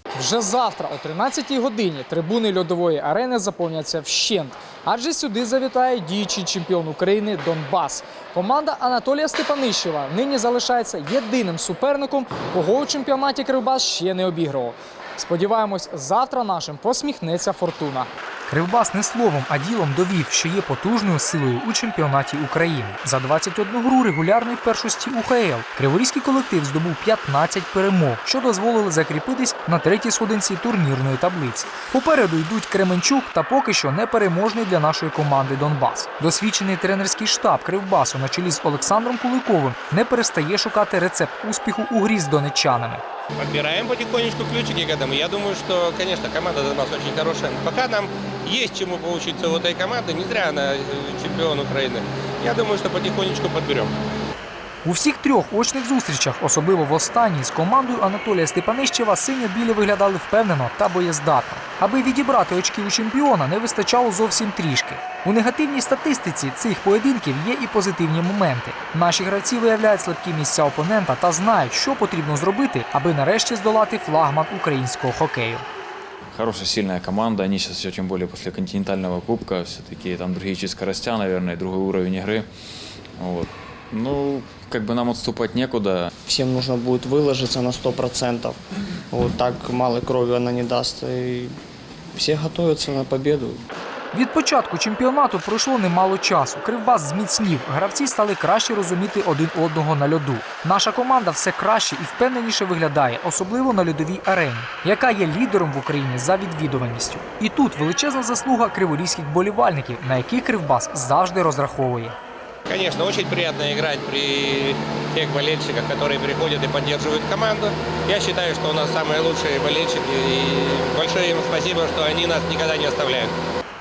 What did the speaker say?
Вже завтра о 13-й годині трибуни льодової арени заповняться вщент, адже сюди завітає діючий чемпіон України Донбас. Команда Анатолія Степанищева нині залишається єдиним суперником, кого у чемпіонаті Кривбас ще не обігрував. Сподіваємось, завтра нашим посміхнеться фортуна. Кривбас не словом, а ділом довів, що є потужною силою у чемпіонаті України. За 21 гру регулярної першості УХЛ Криворізький колектив здобув 15 перемог, що дозволили закріпитись на третій сходинці турнірної таблиці. Попереду йдуть Кременчук та поки що непереможний для нашої команди Донбас. Досвідчений тренерський штаб Кривбасу на чолі з Олександром Куликовим не перестає шукати рецепт успіху у грі з донеччанами. Подбираем потихонечку ключики к этому. Я думаю, что, конечно, команда у нас очень хорошая. Пока нам есть чему получиться у этой команды. Не зря она э, чемпион Украины. Я думаю, что потихонечку подберем. У всіх трьох очних зустрічах, особливо в останній, з командою Анатолія Степанищева синьо-білі виглядали впевнено та боєздатно. Аби відібрати очки у чемпіона, не вистачало зовсім трішки. У негативній статистиці цих поєдинків є і позитивні моменти. Наші гравці виявляють слабкі місця опонента та знають, що потрібно зробити, аби нарешті здолати флагман українського хокею. Хорошая, сильная команда. Они сейчас еще, тем более континентального кубка, все-таки там другие скоростя, наверное, другой уровень игры. Вот. Ну, как бы нам отступать некуда. Всем нужно будет выложиться на 100%. Вот так малой крови она не даст. И все готовятся на победу. Від початку чемпіонату пройшло немало часу. Кривбас зміцнів. Гравці стали краще розуміти один одного на льоду. Наша команда все краще і впевненіше виглядає, особливо на льодовій арені, яка є лідером в Україні за відвідуваністю. І тут величезна заслуга криворізьких болівальників, на яких Кривбас завжди розраховує. Конечно, очень приятно играть при тех болельщиках, которые приходят и поддерживают команду. Я считаю, что у нас самые лучшие болельщики. И большое им спасибо, что они нас никогда не оставляют.